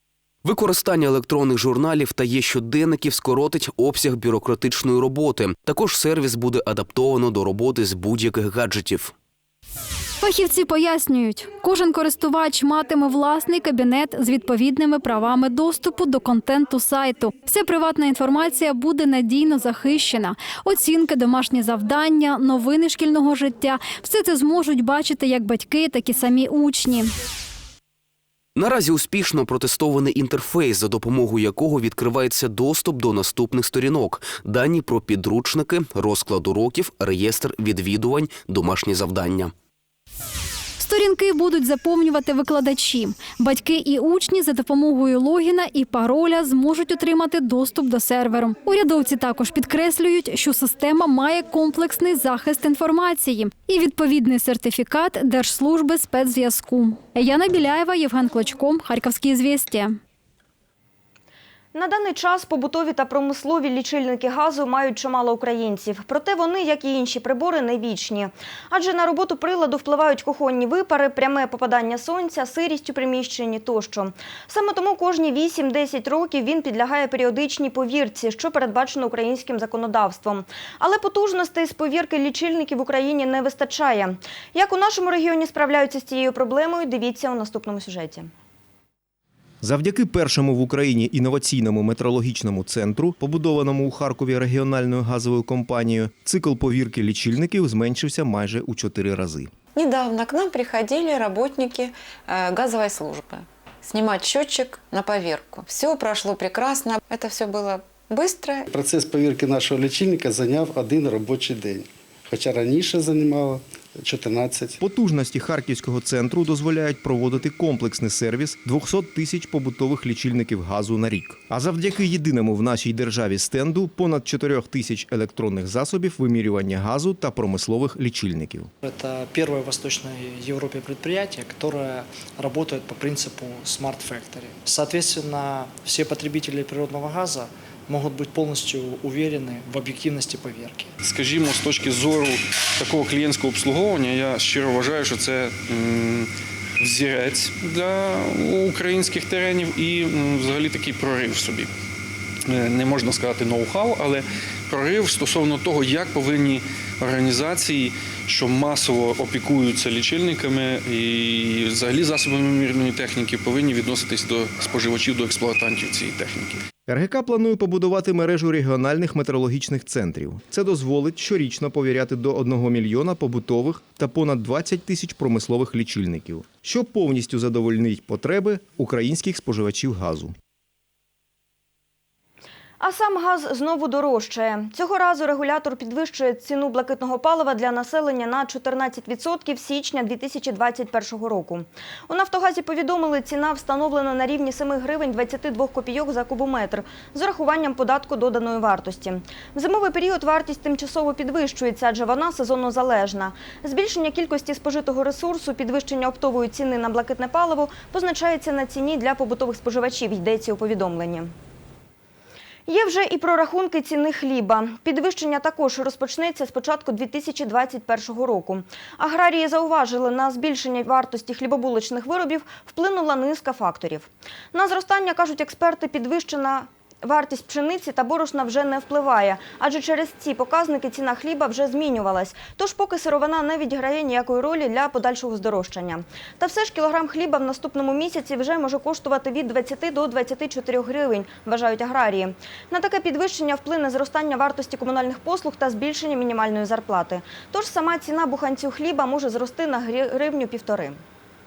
Використання електронних журналів та є щоденників скоротить обсяг бюрократичної роботи. Також сервіс буде адаптовано до роботи з будь-яких гаджетів. Фахівці пояснюють, кожен користувач матиме власний кабінет з відповідними правами доступу до контенту сайту. Вся приватна інформація буде надійно захищена. Оцінки, домашні завдання, новини шкільного життя все це зможуть бачити як батьки, так і самі учні. Наразі успішно протестований інтерфейс, за допомогою якого відкривається доступ до наступних сторінок, дані про підручники, розклад уроків, реєстр відвідувань, домашні завдання. Сторінки будуть заповнювати викладачі. Батьки і учні за допомогою логіна і пароля зможуть отримати доступ до серверу. Урядовці також підкреслюють, що система має комплексний захист інформації і відповідний сертифікат Держслужби спецзв'язку. Яна Біляєва, Євген Клочко, Харківські звістя. На даний час побутові та промислові лічильники газу мають чимало українців. Проте вони, як і інші прибори, не вічні. Адже на роботу приладу впливають кухонні випари, пряме попадання сонця, сирість у приміщенні тощо. Саме тому кожні 8-10 років він підлягає періодичній повірці, що передбачено українським законодавством. Але потужностей з повірки лічильників в Україні не вистачає. Як у нашому регіоні справляються з цією проблемою, дивіться у наступному сюжеті. Завдяки першому в Україні інноваційному метрологічному центру, побудованому у Харкові регіональною газовою компанією, цикл повірки лічильників зменшився майже у чотири рази. Недавно к нам приходили работники э, газовой службы снимать счетчик на поверку. Все прошло прекрасно. Это все было быстро. Процес повірки нашого лічильника зайняв один робочий день, хоча раніше займало 14. Потужності харківського центру дозволяють проводити комплексний сервіс 200 тисяч побутових лічильників газу на рік. А завдяки єдиному в нашій державі стенду понад 4 тисяч електронних засобів вимірювання газу та промислових лічильників. Это первое в Восточной Европе предприятие, которое работает по принципу Smart Factory. Соответственно, все потребители природного газа могут быть полностью уверены в об'єктивності повірки. Скажімо, з точки зору такого клієнтського обслуговування, я щиро вважаю, що це взірець для українських теренів і взагалі такий прорив в собі. Е, не можна сказати ноу-хау, але прорив стосовно того, як повинні організації, що масово опікуються лічильниками і взагалі засобами мірної техніки, повинні відноситись до споживачів, до експлуатантів цієї техніки. РГК планує побудувати мережу регіональних метеорологічних центрів. Це дозволить щорічно повіряти до 1 мільйона побутових та понад 20 тисяч промислових лічильників, що повністю задовольнить потреби українських споживачів газу. А сам газ знову дорожчає. Цього разу регулятор підвищує ціну блакитного палива для населення на 14% з січня 2021 року. У Нафтогазі повідомили, ціна встановлена на рівні 7 гривень 22 копійок за кубометр з урахуванням податку доданої вартості. В зимовий період вартість тимчасово підвищується, адже вона сезонно залежна. Збільшення кількості спожитого ресурсу, підвищення оптової ціни на блакитне паливо позначається на ціні для побутових споживачів, йдеться у повідомленні. Є вже і прорахунки ціни хліба. Підвищення також розпочнеться з початку 2021 року. Аграрії зауважили, на збільшення вартості хлібобуличних виробів вплинула низка факторів. На зростання, кажуть експерти, підвищена вартість пшениці та борошна вже не впливає, адже через ці показники ціна хліба вже змінювалась. Тож поки сировина не відіграє ніякої ролі для подальшого здорожчання. Та все ж кілограм хліба в наступному місяці вже може коштувати від 20 до 24 гривень, вважають аграрії. На таке підвищення вплине зростання вартості комунальних послуг та збільшення мінімальної зарплати. Тож сама ціна буханцю хліба може зрости на гривню півтори.